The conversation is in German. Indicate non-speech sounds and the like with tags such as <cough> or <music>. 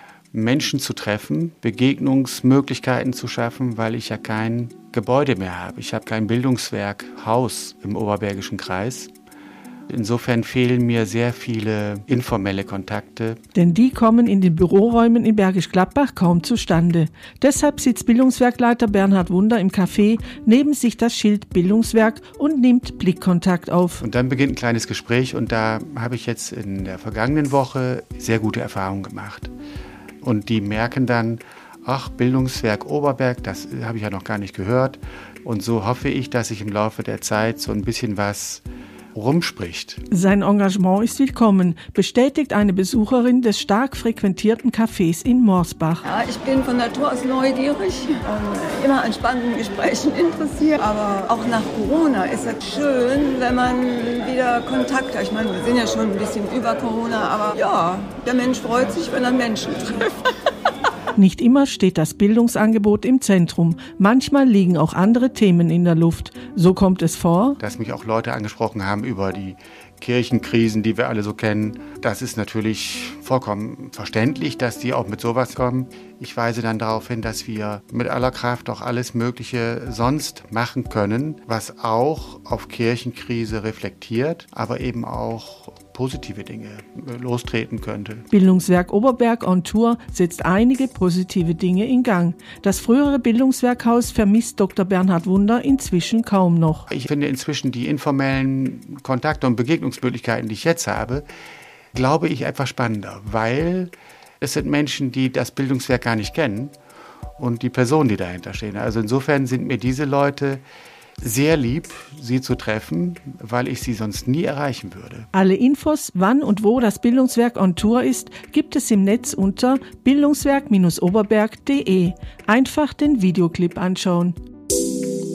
Menschen zu treffen, Begegnungsmöglichkeiten zu schaffen, weil ich ja kein Gebäude mehr habe. Ich habe kein Bildungswerk, Haus im Oberbergischen Kreis. Insofern fehlen mir sehr viele informelle Kontakte. Denn die kommen in den Büroräumen in Bergisch Gladbach kaum zustande. Deshalb sitzt Bildungswerkleiter Bernhard Wunder im Café, neben sich das Schild Bildungswerk und nimmt Blickkontakt auf. Und dann beginnt ein kleines Gespräch und da habe ich jetzt in der vergangenen Woche sehr gute Erfahrungen gemacht. Und die merken dann, ach, Bildungswerk Oberberg, das habe ich ja noch gar nicht gehört. Und so hoffe ich, dass ich im Laufe der Zeit so ein bisschen was rumspricht. Sein Engagement ist willkommen, bestätigt eine Besucherin des stark frequentierten Cafés in Morsbach. Ja, ich bin von Natur aus neugierig und immer an spannenden Gesprächen interessiert. Aber auch nach Corona ist es schön, wenn man wieder Kontakt hat. Ich meine, wir sind ja schon ein bisschen über Corona, aber ja, der Mensch freut sich, wenn er Menschen trifft. <laughs> Nicht immer steht das Bildungsangebot im Zentrum. Manchmal liegen auch andere Themen in der Luft. So kommt es vor, dass mich auch Leute angesprochen haben über die Kirchenkrisen, die wir alle so kennen. Das ist natürlich vollkommen verständlich, dass die auch mit sowas kommen. Ich weise dann darauf hin, dass wir mit aller Kraft auch alles Mögliche sonst machen können, was auch auf Kirchenkrise reflektiert, aber eben auch positive Dinge äh, lostreten könnte. Bildungswerk Oberberg on Tour setzt einige positive Dinge in Gang. Das frühere Bildungswerkhaus vermisst Dr. Bernhard Wunder inzwischen kaum noch. Ich finde inzwischen die informellen Kontakte und Begegnungsmöglichkeiten, die ich jetzt habe, glaube ich etwas spannender, weil es sind Menschen, die das Bildungswerk gar nicht kennen und die Personen, die dahinter stehen. Also insofern sind mir diese Leute sehr lieb, Sie zu treffen, weil ich Sie sonst nie erreichen würde. Alle Infos, wann und wo das Bildungswerk on Tour ist, gibt es im Netz unter bildungswerk-oberberg.de. Einfach den Videoclip anschauen.